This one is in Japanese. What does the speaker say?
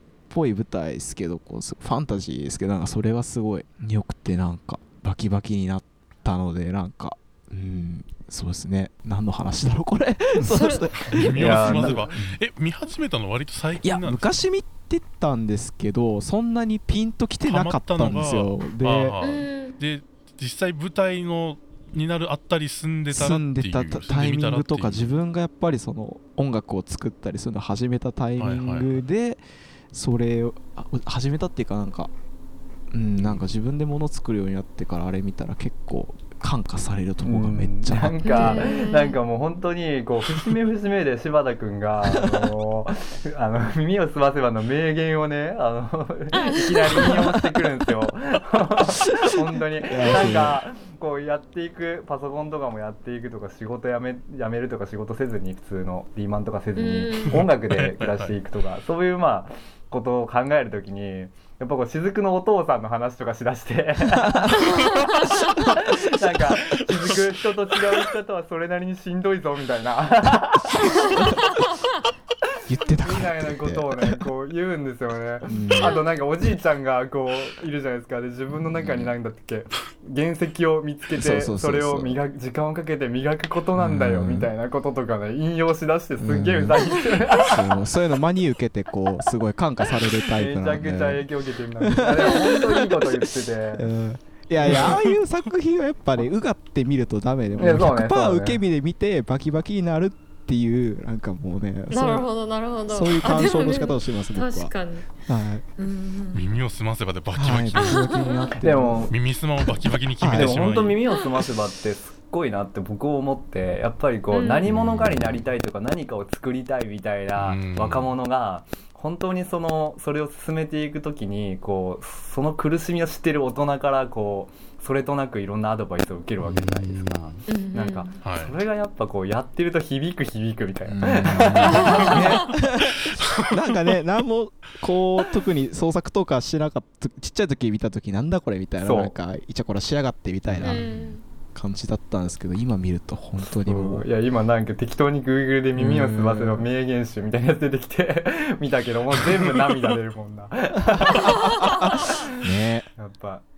ぽい舞台ですけどこうすファンタジーですけどなんかそれがすごい良くてなんかバキバキになったのでなんかうんそうですね。何の話だろうこれ。そうです。ね耳をや澄ませばえ見始めたの割と最いや近なんですか？昔見てたんですけどそんなにピンときてなかったんですよ。でで実際舞台のになるあったり住んでたら住んっていうでたタイミングとか自分がやっぱりその音楽を作ったりするのを始めたタイミングでそれをあ始めたっていうかなんかうんなんか自分で物作るようになってからあれ見たら結構感化されるとこがめっちゃなんかうんなんかもう本当にこう節目節目で柴田君があの あの耳をすませばの名言をねあのいきなり引用してくるんですよ。本当に。なんかこうやっていくパソコンとかもやっていくとか仕事辞め辞めるとか仕事せずに普通のリーマンとかせずにうん。音楽で暮らしていくとかそういうまあことを考えるときにやっぱこう雫のお父さんの話とかしだして。なんか雫人と違う生き方はそれなりにしんどいぞみたいな 言ってたかみたいなことをねこう言うんですよね。うん。あとなんかおじいちゃんがこういるじゃないですか。で自分の中に何だっけ。原石を見つけてそれを磨く時間をかけて磨くことなんだようん。みたいなこととかね引用しだしてすっげえうざいんですよね。そうそういうの真に受けてこうすごい感化されるタイめプなんで。ちゃくちゃ影響受けてるな。あれ本当にいいこと言ってて。うん。いやいやああいう作品はやっぱねうがって見るとダメでもうねそう100%ね。受け身で見てバキバキになるっていうなんかもうねなるほどなるほど。そういう鑑賞の仕方をあしてます僕は。確かに。耳を澄ませばでバキバキ、になってでも耳すまをバキバキに決めでもてしまい、本当耳を澄ませばってすっごいなって僕思ってやっぱりこう、うん。何者かになりたいとか何かを作りたいみたいなうん。若者が本当にそのそれを進めていくときにこうその苦しみを知ってる大人からこうそれとなくいろんなアドバイスを受けるわけじゃないですか。うん。うんなんか、はいそれがやっぱこうやってると響く響くみたいな。ね。なんかね何もこう特に創作とかしてなかったちっちゃい時見た時なんだこれみたいなそう。なんかイチャコラしやがってみたいな。うん感じだったんですけど今見ると本当にもう。いや今なんか適当に Google で耳をすませの名言集みたいなやつ出てきて 見たけどもう全部涙出るもんな。ね。やっぱ。